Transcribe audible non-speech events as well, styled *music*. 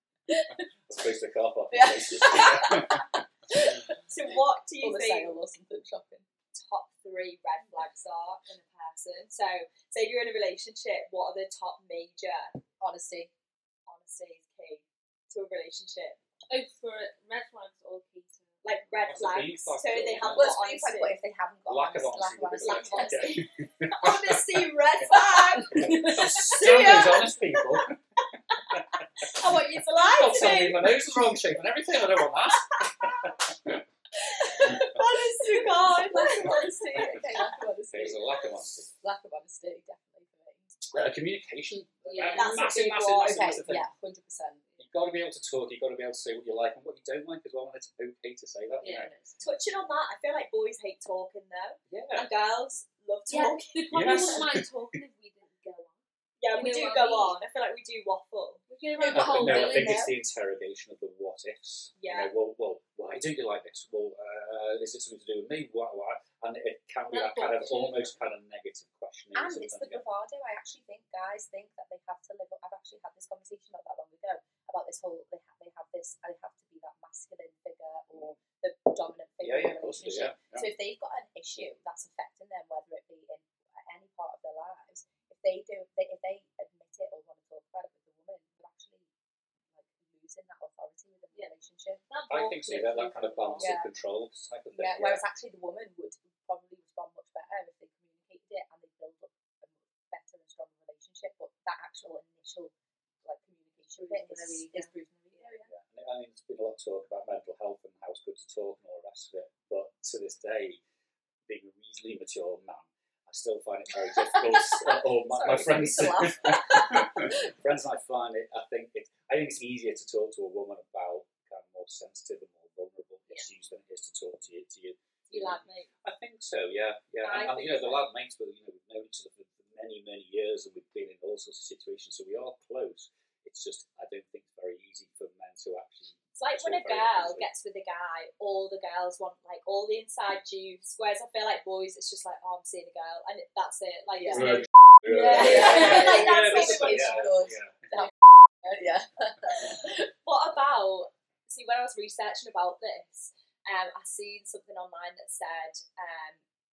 As opposed to car parking Yeah. spaces. Yeah. So, what do you Or the think sale or something shopping. top three red flags are in a person? So, say you're in a relationship, what are the top major Honesty. honesty is key to a relationship? Oh, for red flags or pizza. Like red What's the flags. B So factor? they have Well, what it's really honesty. like what if they haven't got Lack of honest- honesty. would be lack of good. *laughs* honesty. honesty Yeah. red flag. Damn those honest people. I want you *laughs* to I've lie got to me. something, my nose is wrong shape and everything, I don't want that. Honest to God, lack of *laughs* honesty. Okay, lack of There's honesty. a lack of honesty. Lack of honesty, definitely. Uh, communication. uh, Yeah, that's a massive, big massive, one. massive, Okay, massive thing. yeah, hundred percent. You've got to be able to talk, you've got to be able to say what you like and what you don't like as well, and it's okay to say that. you Yeah. know. Touching on that, I feel like boys hate talking though, Yeah. and girls love Yeah, talking. they probably Yes. wouldn't mind talking if we didn't go on. Yeah, we You do know what go I mean? on. I feel like we do waffle. *laughs* We're going No, around the I whole think- Uh, no, I think building. building it's the interrogation of the what ifs. You Yeah. know, well, well, why do you like this? Well, uh, is it something to do with me? Why, why? And it can be that Not kind of bullshit. almost kind of negative questioning. And it's the sometimes, yeah. bravado. I actually think guys think that they have to live up. I've actually had this conversation not that long ago about this whole they have, they have this I have to be that masculine figure or the dominant figure Yeah, yeah, in of a course it is, relationship. yeah. yeah. So if they've got an issue that's affecting them, whether it be in any part of their lives, if they do, they, if they admit it or want to talk about it with a woman, they're actually like losing that authority within the relationship. I think so, yeah, that kind of balance Yeah. of control type of thing. Yeah, Yeah, whereas actually the woman would probably respond much better if they communicated it and they build up a better and stronger relationship. But that actual initial like communication bit is, is, Yeah. proven to be yeah. yeah. And I mean, there's been a lot of talk about mental health and how it's good to talk and all the rest of it, but to this day, being a reasonably mature man, I still find it *laughs* very difficult. or my, my Sorry, it's friends. a laugh. *laughs* *laughs* friends and I find it. I think it. I think it's easier to talk to a woman about kind of more sensitive and more vulnerable issues than it is to talk to you. To you. You lad, mate. I think so. Yeah, yeah. I And, and you know, think the lad mates, but you know, we've known each other for for many, many years, and we've been in all sorts of situations, so we are close. It's just I don't think it's very easy for men to actually. like It's when all a very girl offensive. gets with a guy, all the girls want like all the inside juice. Whereas I feel like boys, it's just like, oh, I'm seeing a girl, and it- that's it. *laughs* Like, Yeah. there's Yeah. no- Yeah. Like, that's this is- everybody's yeah, good. *laughs* yeah. yeah. what about? See, when I was researching about this, um, I seen something online that said, um,